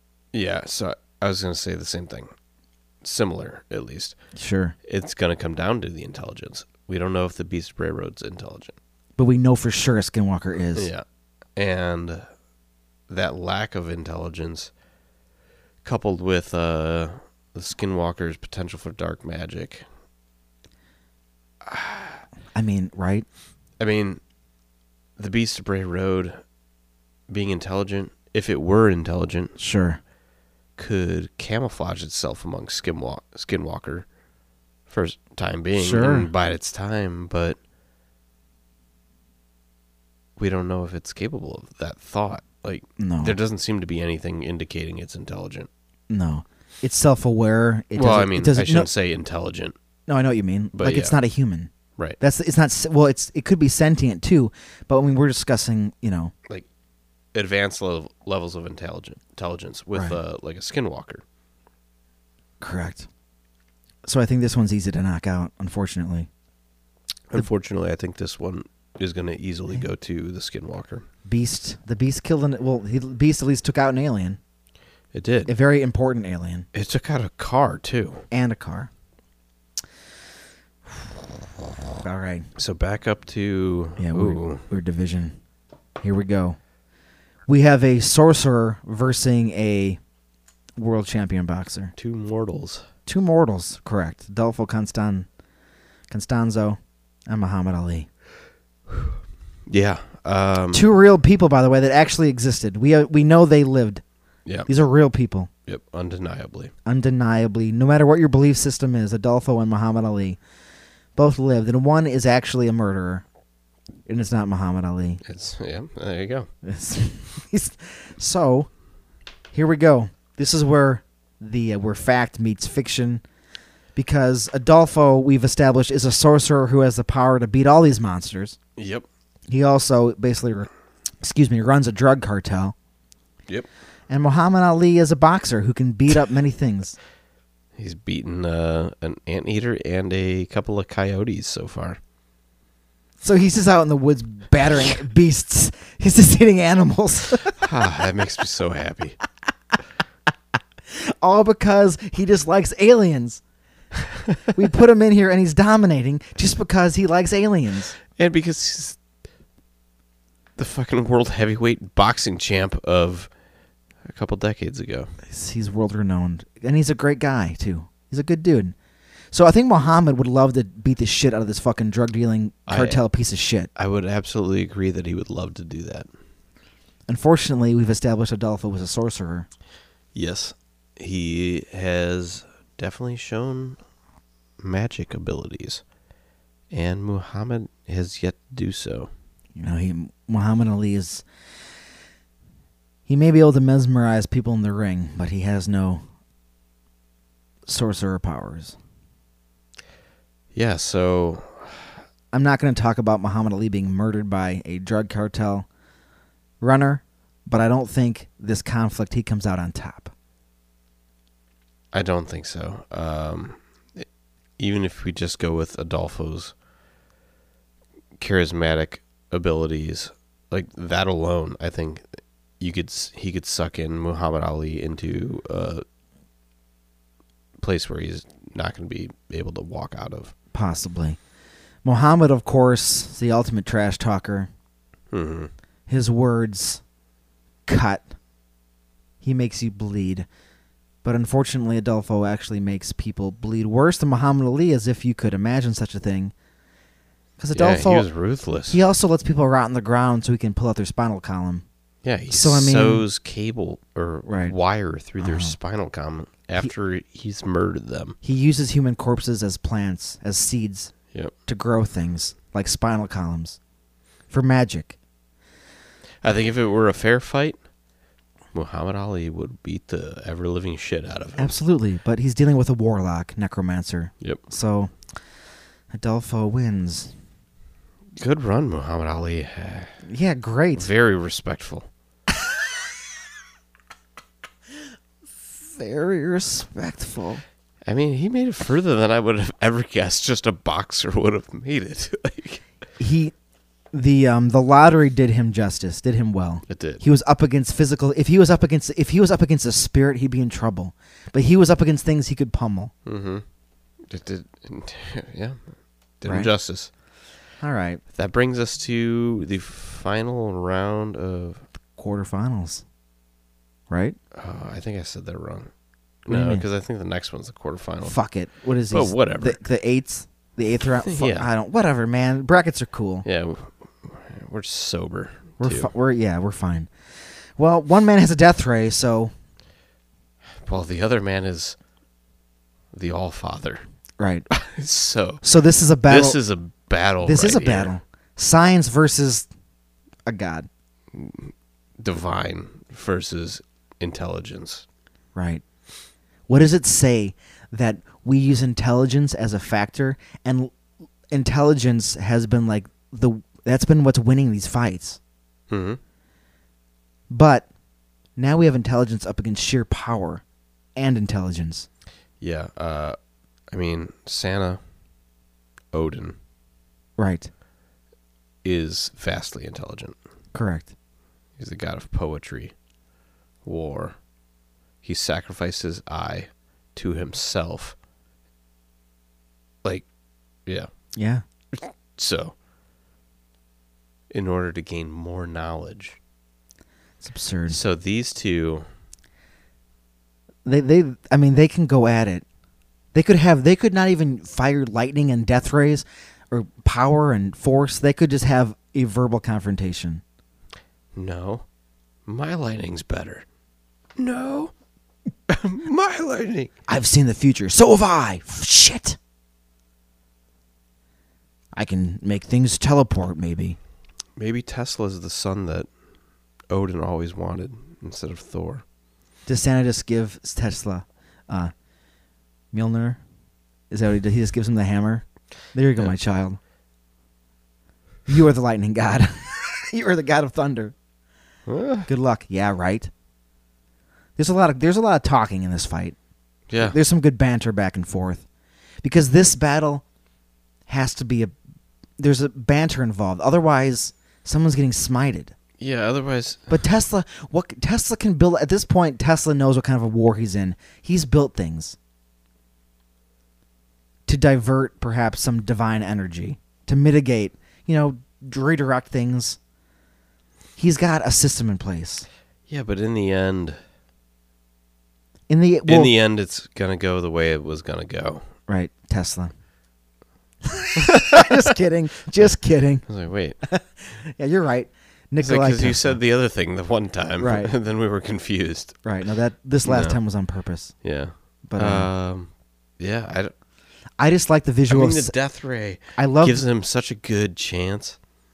yeah. So I was gonna say the same thing, similar at least. Sure, It's gonna come down to the intelligence. We don't know if the Beast of Bray Road's intelligent. but we know for sure a Skinwalker is. Yeah, and that lack of intelligence, coupled with uh, the Skinwalker's potential for dark magic. I mean, right? I mean, the Beast of Bray Road being intelligent, if it were intelligent, Sure. could camouflage itself among skinwalk- skinwalker for s- time being Sure. and bide its time, but we don't know if it's capable of that thought. Like No. there doesn't seem to be anything indicating it's intelligent. No. It's self-aware. It well, I doesn't- mean, it I doesn't- shouldn't no, say intelligent, no, I know what you mean. But like, it's yeah. not a human. right? That's it's not well. It's it could be sentient too, but when we're discussing, you know, like advanced level, levels of intelligent intelligence with Right. uh, like a skinwalker. correct. So I think this one's easy to knock out. Unfortunately, Unfortunately, I think this one is going to easily go to the skinwalker. Beast the Beast killed an well. He, Beast at least took out an alien, It did. a very important alien, it took out a car too. and a car. All right, So back up to yeah, we're, ooh, we're division. Here we go. We have a sorcerer versus a world champion boxer. two mortals. two mortals, correct. Adolfo Constan- Constanzo and Muhammad Ali. Yeah. Um, Two real people, by the way, that actually existed. We, uh, we know they lived. Yeah. These are real people, Yep. Undeniably. undeniably. No matter what your belief system is, Adolfo and Muhammad Ali both lived, and one is actually a murderer, and it's not Muhammad Ali. It's yeah. There you go. He's- so, here we go. This is where the uh, where fact meets fiction, because Adolfo we've established is a sorcerer who has the power to beat all these monsters. Yep. He also basically, re- excuse me, runs a drug cartel, Yep. and Muhammad Ali is a boxer who can beat up many things. He's beaten uh, an anteater and a couple of coyotes so far. So he's just out in the woods battering beasts. He's just hitting animals, ah, that makes me so happy. all because he dislikes aliens. we put him in here and he's dominating just because he likes aliens. And because he's the fucking world heavyweight boxing champ of a couple decades ago. He's- He's world renowned, and he's a great guy too. He's a good dude. So I think Muhammad would love to beat the shit out of this fucking drug dealing I- cartel piece of shit. I would absolutely agree that he would love to do that. Unfortunately, we've established Adolfo was a sorcerer. Yes. He has definitely shown magic abilities. And Muhammad has yet to do so. You know, he Muhammad Ali is. He may be able to mesmerize people in the ring, but he has no sorcerer powers. Yeah, so I'm not going to talk about Muhammad Ali being murdered by a drug cartel runner, but I don't think this conflict he comes out on top. I don't think so. Um, even if we just go with Adolfo's charismatic abilities, like that alone, I think you could s- he could suck in Muhammad Ali into a place where he's not going to be able to walk out of. Possibly. Muhammad, of course, is the ultimate trash talker. hmm His words cut. He makes you bleed. But unfortunately, Adolfo actually makes people bleed worse than Muhammad Ali, as if you could imagine such a thing. Because Yeah, Adolfo, he was ruthless. he also lets people rot in the ground so he can pull out their spinal column. yeah, he so, I mean- sews cable or Right. wire through their Uh-huh. spinal column after he's murdered them. He uses human corpses as plants, as seeds, Yep. to grow things like spinal columns for magic. I think if it were a fair fight, Muhammad Ali would beat the ever living shit out of him. Absolutely, but he's dealing with a warlock, necromancer. Yep. So Adolfo wins. Good run, Muhammad Ali. Yeah, great. Very respectful. Very respectful. I mean, he made it further than I would have ever guessed. Just a boxer would have made it. like He the um the lottery did him justice, did him well. it did. He was up against physical if he was up against if he was up against a spirit, he'd be in trouble. But he was up against things he could pummel. mm-hmm. It did. Yeah. Did him Right. justice. All right. That brings us to the final round of. Quarterfinals. Right? Oh, I think I said that wrong. What do you No, mean? because I think the next one's the quarterfinal. Fuck it. What is But this? whatever. The, the eighth the eighth round. Fu- Yeah. I don't whatever, man. Brackets are cool. Yeah, w- we're sober. We're, too. fi- we're yeah, we're fine. Well, one man has a death ray, so Well, the other man is the All Father. right. So So this is a battle. this is a battle. this is a right here. battle. Science versus a god, Divine versus intelligence. right? What does it say that we use intelligence as a factor, and l- intelligence has been like the that's been what's winning these fights. Mm-hmm. hmm But now we have intelligence up against sheer power and intelligence. Yeah. Uh, I mean, Santa Odin Right. is vastly intelligent. Correct. He's the god of poetry, war. He sacrificed his eye to himself. Like, yeah. Yeah. So, in order to gain more knowledge, It's absurd. So these two, they they I mean they can go at it. They could have they could not even fire lightning and death rays or power and force. They could just have a verbal confrontation. no, my lightning's better. No, my lightning. I've seen the future. So have I. Shit. I can make things teleport maybe. Maybe Tesla's the son that Odin always wanted instead of Thor. Does Santa just give Tesla uh Mjolnir? Is that what he did? He just gives him the hammer. There you go, my child. You are the lightning god. you are the god of thunder. Huh? Good luck. Yeah, right. There's a lot of there's a lot of talking in this fight. Yeah, There's some good banter back and forth. Because this battle has to be a there's a banter involved. Otherwise, someone's getting smited. yeah. Otherwise, But Tesla, what Tesla can build at this point, Tesla knows what kind of a war he's in. He's built things to divert perhaps some divine energy, to mitigate, you know, redirect things. He's got a system in place. yeah. But in the end, In the well, in the end, it's gonna go the way it was gonna go. right, Tesla. just kidding. Just kidding. I was like, wait, Yeah, you're right. Nikolai because you Tesla. said the other thing the one time, Right. and then we were confused. right. No, that this last No. time was on purpose. Yeah. But uh, um, yeah, I, don't- I just like the I visual. mean, of the s- death ray I love gives him such a good chance.